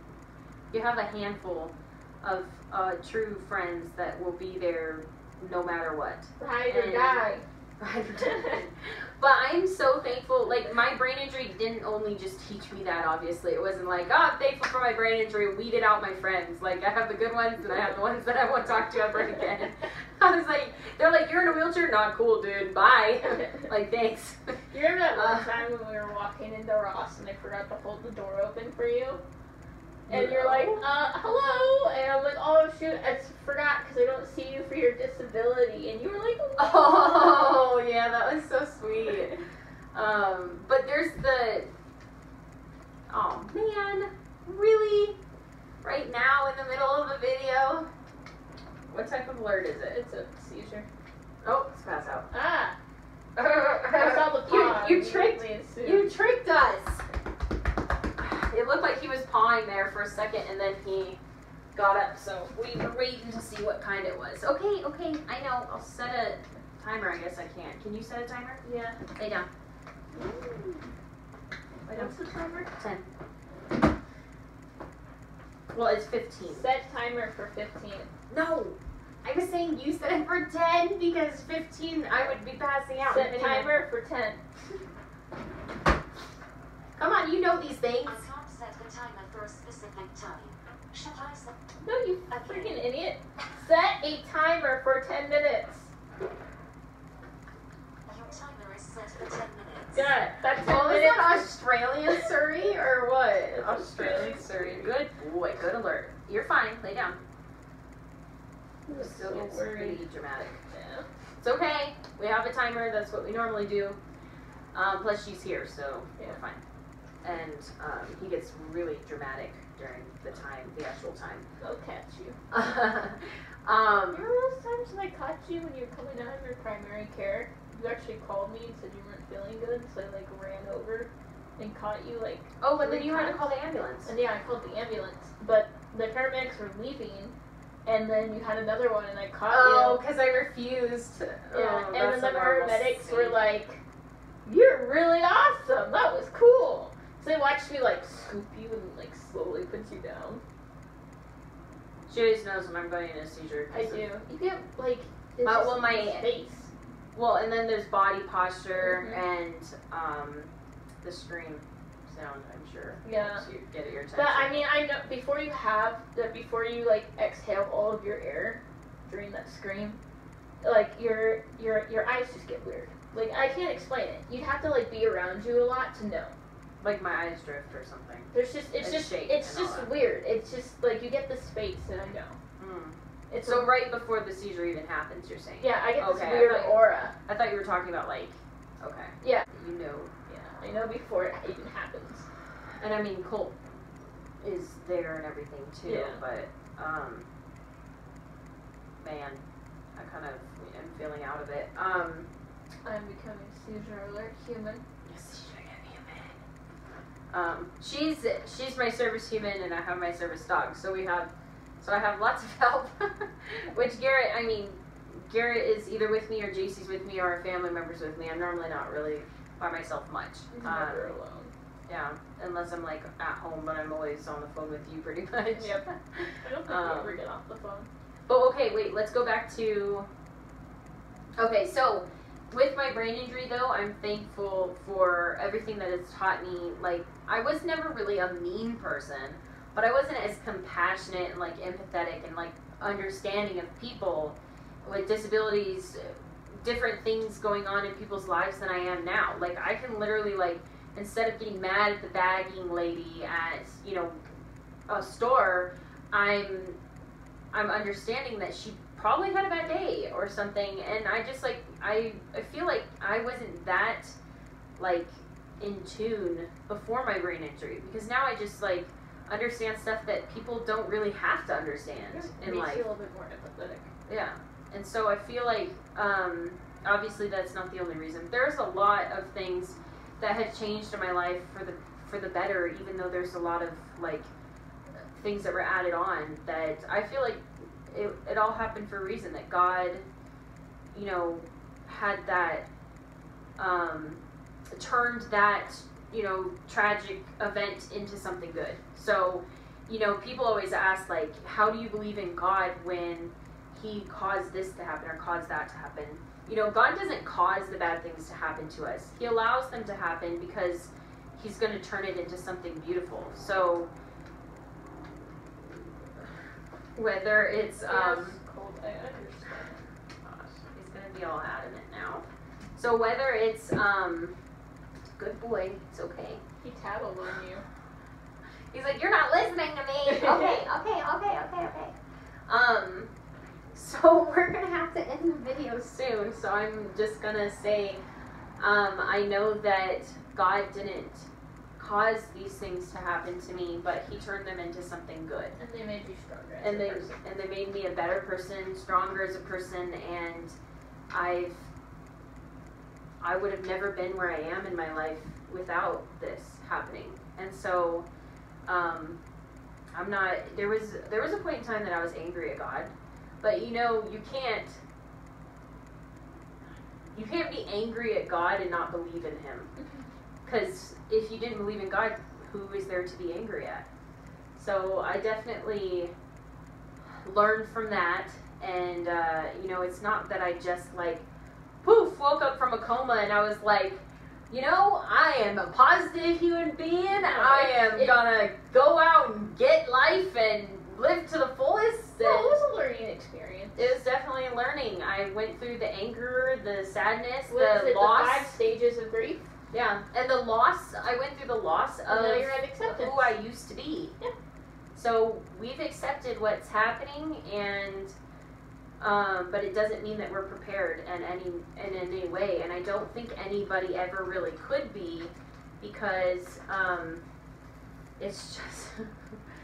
You have a handful of uh, true friends that will be there no matter what. ride or and- die. but I'm so thankful. Like my brain injury didn't only just teach me that. Obviously, it wasn't like oh, I'm thankful for my brain injury. Weeded out my friends. Like I have the good ones and I have the ones that I won't talk to ever again. I was like, they're like, you're in a wheelchair. Not cool, dude. Bye. like thanks. You remember that one Uh. time when we were walking into Ross and I forgot to hold the door open for you? And you're like, uh, hello, and I'm like, oh shoot, I forgot because I don't see you for your disability, and you were like, Oh yeah, that was so sweet. Um, but there's the oh man, really? Right now in the middle of the video? What type of alert is it? it's a seizure. Oh, it's pass out. Ah, I saw the paw. you, you tricked you tricked us. It looked like he was pawing there for a second and then he got up, so we were waiting to see what kind it was. Okay, okay, I know. I'll set a timer, I guess I can. Can you set a timer? Yeah. Lay down. Lay down. What's the timer? Ten. Well, it's fifteen. Set timer for 15. No, I was saying you set it for ten because fifteen I would be passing out. Set timer for 10. Come on, you know these things. I can't set the timer for a specific time. Should I set? No, you freaking idiot. Set a timer for 10 minutes. Your timer is set for 10 minutes. Got it. That's 10 Oh, is minutes. that Australian Surrey or what? Australian Surrey. Good boy. Good alert. You're fine. Lay down. I'm Still so gets worried. pretty dramatic. Yeah. It's okay. We have a timer. That's what we normally do. Um, plus, she's here, so Yeah. we're fine. And um, he gets really dramatic during the time, the actual time. I'll catch you. um, Remember those times when I caught you when you were coming out of your primary care? You actually called me and said you weren't feeling good, so I like ran over and caught you like oh, but then you had to call the ambulance. and yeah, I called the ambulance. But the paramedics were leaving and then you had another one and I caught Oh, you. because I refused. Yeah, Oh, and then the paramedics were like, You're really awesome, that was cool. So they watched me like scoop you and like slowly put you down. She always knows when I'm going in a seizure. I do. You get like it's Uh, well, my- face. Well, and then there's body posture Mhm. and um, the scream sound. I'm sure. Yeah. helps you get your attention. But I mean, I know before you have the before you like exhale all of your air during that scream, like your your your eyes just get weird. Like I can't explain it. You'd have to like be around you a lot to know. Like my eyes drift or something. There's just it's And just shake it's just weird. It's just like you get the space, and I know Mm. it's So a- right before the seizure even happens, you're saying? yeah. I get this Okay, I weird thought aura. I thought you were talking about like, okay. Yeah. You know, Yeah, I know before it even happens. and I mean Colt is there and everything too, Yeah. but um, man, I kind of am feeling out of it. Um, I'm becoming seizure alert human. Yes, human. Um, she's she's my service human, and I have my service dog. So we have, so I have lots of help. Which Garrett, I mean, Garrett is either with me or JC's with me or a family member's with me. I'm normally not really by myself much. I'm Um, alone. yeah, unless I'm like at home, but I'm always on the phone with you pretty much. Yep. I don't think um, we ever get off the phone. But okay, wait, let's go back to. Okay, so with my brain injury though, I'm thankful for everything that it's taught me. Like, I was never really a mean person, but I wasn't as compassionate and like empathetic and like understanding of people with disabilities, different things going on in people's lives than I am now. Like, I can literally, like, instead of getting mad at the bagging lady at, you know, a store, I'm I'm understanding that she probably had a bad day or something and I just like I I feel like I wasn't that like in tune before my brain injury because now I just like understand stuff that people don't really have to understand in life. a little bit more empathetic. Yeah. And so I feel like, um, obviously, that's not the only reason. There's a lot of things that have changed in my life for the for the better, even though there's a lot of like things that were added on. That I feel like it, it all happened for a reason. That God, you know, had that um, turned that you know tragic event into something good. So, you know, people always ask like, how do you believe in God when he caused this to happen or caused that to happen. You know, God doesn't cause the bad things to happen to us. He allows them to happen because he's going to turn it into something beautiful. So whether it's um Yes, Colt. I understand. gosh, he's going to be all adamant now. So whether it's um good boy, it's okay. He tattled on you. He's like, "You're not listening to me." okay, okay, okay, okay, okay. Um, so we're gonna have to end the video soon. So I'm just gonna say, um, I know that God didn't cause these things to happen to me, but He turned them into something good, And they made you stronger as and they person. and they made me a better person, stronger as a person, and I've I would have never been where I am in my life without this happening. And so um, I'm not there was there was a point in time that I was angry at God. But you know, you can't you can't be angry at God and not believe in him. Cuz if you didn't believe in God, who is there to be angry at? So I definitely learned from that and uh, you know, it's not that I just like poof woke up from a coma and I was like you know, I am a positive human being. I am it- gonna go out and get life and live to the fullest. Well, it was a learning experience. it was definitely a learning. I went through the anger, the sadness, Was the loss. the five stages of grief? yeah, and the loss. I went through the loss of And now you're at acceptance. who I used to be. Yeah. So we've accepted what's happening, and um, but it doesn't mean that we're prepared in any in any way. And I don't think anybody ever really could be, because um, it's just.